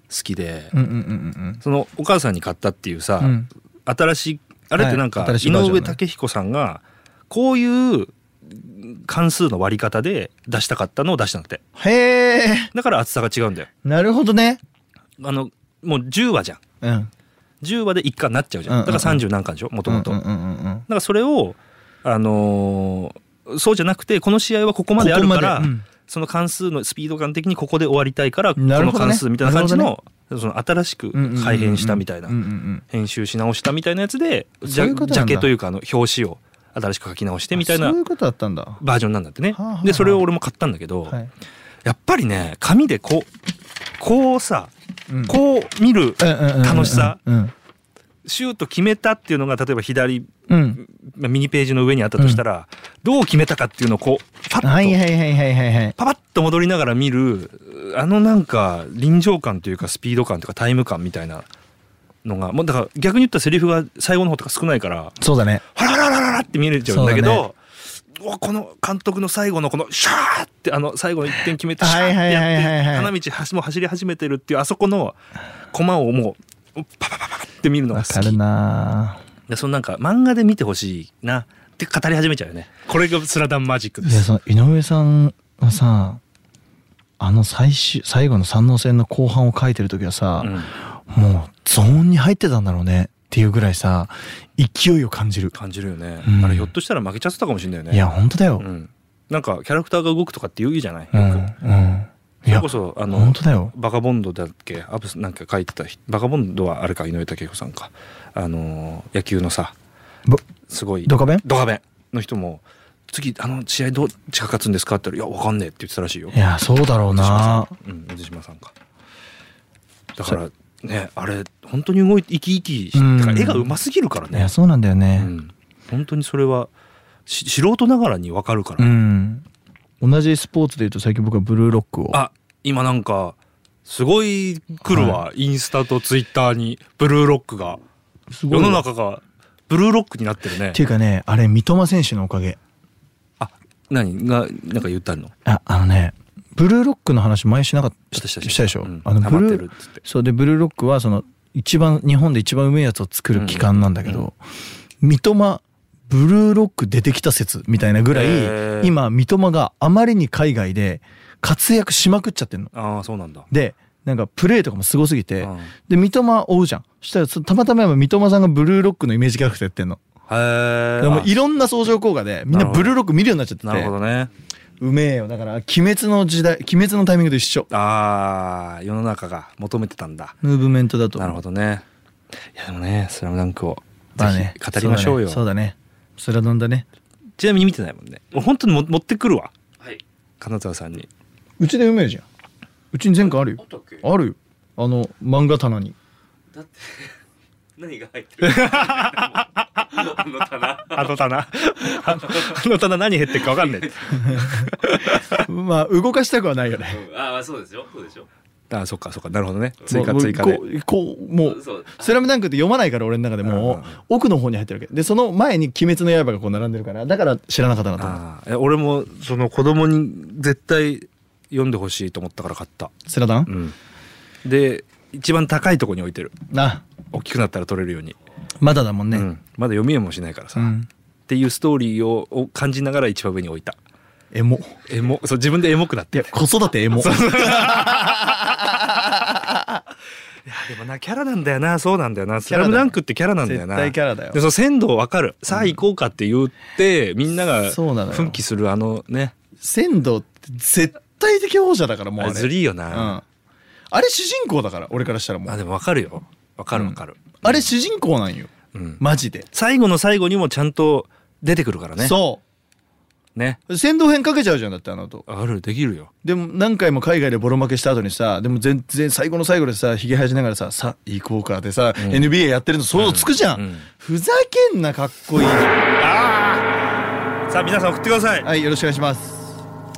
好きで、うんうんうんそのお母さんに買ったっていうさ、うんうん新しいあれってなんか、はい新しい井バージョンね上武彦さんがこういう関数の割り方で出したかったのを出したんだってへえだから厚さが違うんだよなるほどねあのもう10話じゃんうん10話で1巻になっちゃうじゃんうんだうんうんから30何巻でしょもともとうんだうんうんうんからそれをあのーそうじゃなくてこの試合はここまであるからここまでうんその関数のスピード感的にここで終わりたいから、こなるのほどね関数みたいな感じなるの,、その新しくうんうんうんうん改変したみたいなうんうん編集し直したみたいなやつでジそういうャことなんだジャケというかあの表紙を新しく書き直してみたいあなそういうことだったんだはバージョンなんだってねはあはあはあでそれを俺も買ったんだけど、い、やっぱりね紙でこうこうさうんこう見るうんうんうんうん楽しさうんシュート決めたっていうのが例えば左うんまあミニページの上にあったとしたら、どう決めたかっていうのをこうパッと、はいはいはいはいはいはいパパッと戻りながら見るあのなんか臨場感というかスピード感というかタイム感みたいなのがもうだから逆に言ったらセリフが最後の方とか少ないからそうだねハラハラハラハラって見れちゃうんだけそうだど。うわこの監督の最後のこのシャーってあの最後の1点決めてシャーってはいはいはいはいやはっいて花道はしもう走り始めてるっていうあそこの駒をもうパパパパって見るのがわ好かきるなでそのなんか漫画で見てほしいなって語り始めちゃうよねこれがスラダンマジックでいやすその井上さんはさあの最終最後の三能戦の後半を書いてる時はさ、うんもうゾーンに入ってたんだろうねっていうぐらいさ勢いを感じる、感じるよね、うんあれひょっとしたら負けちゃってたかもしれないよねいや本当だよ、うん、なんかキャラクターが動くとかって言うじゃないよく、うんうんいそれやこそあの本当だよバカボンドだっけアブスなんか書いてた人バカボンドはあれか井上武子さんかあのー野球のさぼすごいドカベンドカベンの人も次あの試合どっちが勝つんですかって言ったら「いやわかんねえ」って言ってたらしいよいやそうだろうなうん、水島さんか。だからね、あれ本当に動いて生き生きし、うんだから絵がうますぎるからいやね。そうなんだようね、ん、本当にそれはし素人ながらにわかるかうら。ん、同じスポーツでいうと最近僕はブルーロックをあ、今なんかすごい来るわ、インスタとツイッターにブルーロックがす世のっ中がブルーロックになってるねて。いうかねあれ三笘選手のおかげあ、何がなんか言ったの？ああのねブルーロックの話前しなかったしたしたでしょ、うんあのブ黙っルてーるっつって。そうでブルーロックはその一番日本で一番うめえやつを作る期間なんだけど、うんうん三笘ブルーロック出てきた説みたいなぐらい、へー今三笘があまりに海外で活躍しまくっちゃってんの。ああ、そうなんだ。でなんかプレーとかもすごすぎて、うんで三笘追うじゃんそしたらそたまたま今三笘さんがブルーロックのイメージキャラクターやってんのへえ。だからもういろんな相乗効果でみんなブルーロック見るようになっちゃってなるほてどね。うめえよだから「鬼滅の時代鬼滅のタイミングと一緒ああ世の中が求めてたんだムーブメントだとなるほどねいやでもね「スラムダンクをぜまあねひ語りましょうよそうだねそうだねスラドンだねちなみに見てないもんね俺本当にも持ってくるわ金沢さんにうちでうめえじゃんうちに前回あるよったっけあるよあの漫 画棚にだって 何が入ってる あの棚 あの棚 あの棚何減ってるか分かんないまあ動かしたくはないよねうんああそうですよそうでしょあそっかそっかなるほどね追加もう追加でこうこうもうそう「スラムダンクって読まないから俺の中でもう奥の方に入ってるわけでその前に「鬼滅の刃」がこう並んでるからだから知らなかったなと思うあーいや俺もその子供に絶対読んでほしいと思ったから買ったスラダうンんで一番高いとこに置いてるあ大きくなったら取れるように、まだだもんねううんんまだ読みえもしないからさ、うんっていうストーリーをを感じながら一番上に置いたエモエモそう自分でエモくなっいてや子育てエモでもなキャラなんだよなそうなんだよな「スャララだムよダンクってキャラなんだよな絶対キャラだよでその鮮度わかるさあ行こうかって言って、みんながそうなのよ奮起するあのね仙道って絶対的王者だからもうああれれずりいような、んあれ主人公だから俺からしたらもあうでもわかるよわかるわかる、あれ主人公なんようんマジで最後の最後にもちゃんと出てくるからねそね先導編かけちゃうじゃんだってあの音あるできるよでも何回も海外でボロ負けした後にさでも全然最後の最後でさひげ生やしながらさ「さ行こうか」でさ、NBA やってるの想像つくじゃん、うんうんふざけんなかっこいいさあ皆さん送ってくださいはいよろしくお願いします